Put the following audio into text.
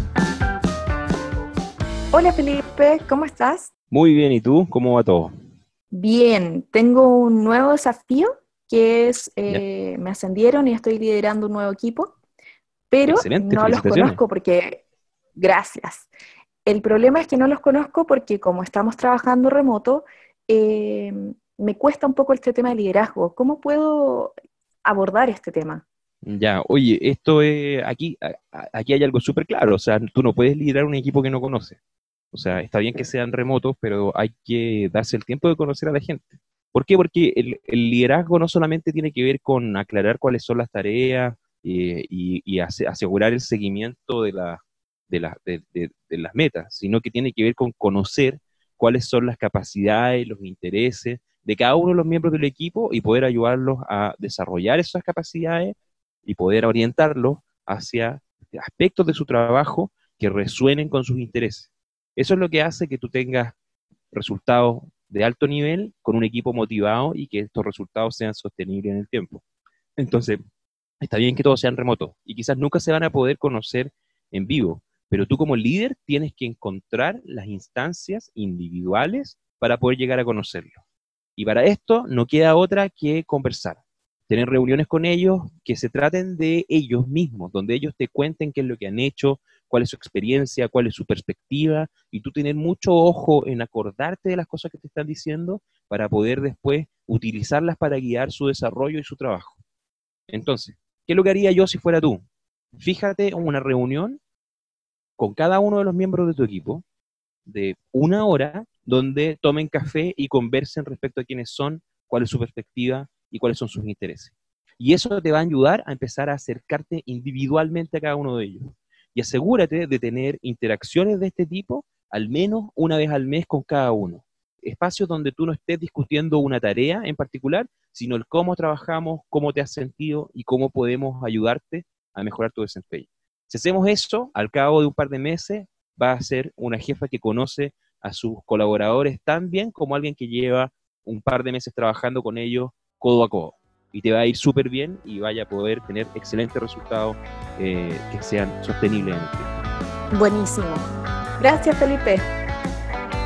Hola Felipe, ¿cómo estás? Muy bien, ¿y tú? ¿Cómo va todo? Bien, tengo un nuevo desafío que es, eh, me ascendieron y estoy liderando un nuevo equipo, pero no los conozco porque, gracias, el problema es que no los conozco porque como estamos trabajando remoto, eh, me cuesta un poco este tema de liderazgo. ¿Cómo puedo abordar este tema? Ya, oye, esto es, aquí, aquí hay algo súper claro, o sea, tú no puedes liderar un equipo que no conoces. O sea, está bien que sean remotos, pero hay que darse el tiempo de conocer a la gente. ¿Por qué? Porque el, liderazgo no solamente tiene que ver con aclarar cuáles son las tareas eh, y, asegurar el seguimiento de, la, de, de, las metas, sino que tiene que ver con conocer cuáles son las capacidades, los intereses de cada uno de los miembros del equipo y poder ayudarlos a desarrollar esas capacidades y poder orientarlos hacia aspectos de su trabajo que resuenen con sus intereses. Eso es lo que hace que tú tengas resultados de alto nivel con un equipo motivado y que estos resultados sean sostenibles en el tiempo. Entonces, está bien que todos sean remotos y quizás nunca se van a poder conocer en vivo, pero tú como líder tienes que encontrar las instancias individuales para poder llegar a conocerlo. Y para esto no queda otra que conversar, tener reuniones con ellos que se traten de ellos mismos, donde ellos te cuenten qué es lo que han hecho, cuál es su experiencia, cuál es su perspectiva, y tú tener mucho ojo en acordarte de las cosas que te están diciendo para poder después utilizarlas para guiar su desarrollo y su trabajo. Entonces, ¿qué es lo que haría yo si fuera tú? Fíjate en una reunión con cada uno de los miembros de tu equipo de una hora donde tomen café y conversen respecto a quiénes son, cuál es su perspectiva y cuáles son sus intereses. Y eso te va a ayudar a empezar a acercarte individualmente a cada uno de ellos. Y asegúrate de tener interacciones de este tipo al menos una vez al mes con cada uno. Espacios donde tú no estés discutiendo una tarea en particular, sino el cómo trabajamos, cómo te has sentido y cómo podemos ayudarte a mejorar tu desempeño. Si hacemos eso, al cabo de un par de meses, va a ser una jefa que conoce a sus colaboradores tan bien como alguien que lleva un par de meses trabajando con ellos codo a codo. Y te va a ir súper bien y vaya a poder tener excelentes resultados eh, que sean sostenibles en el tiempo. Buenísimo. Gracias, Felipe.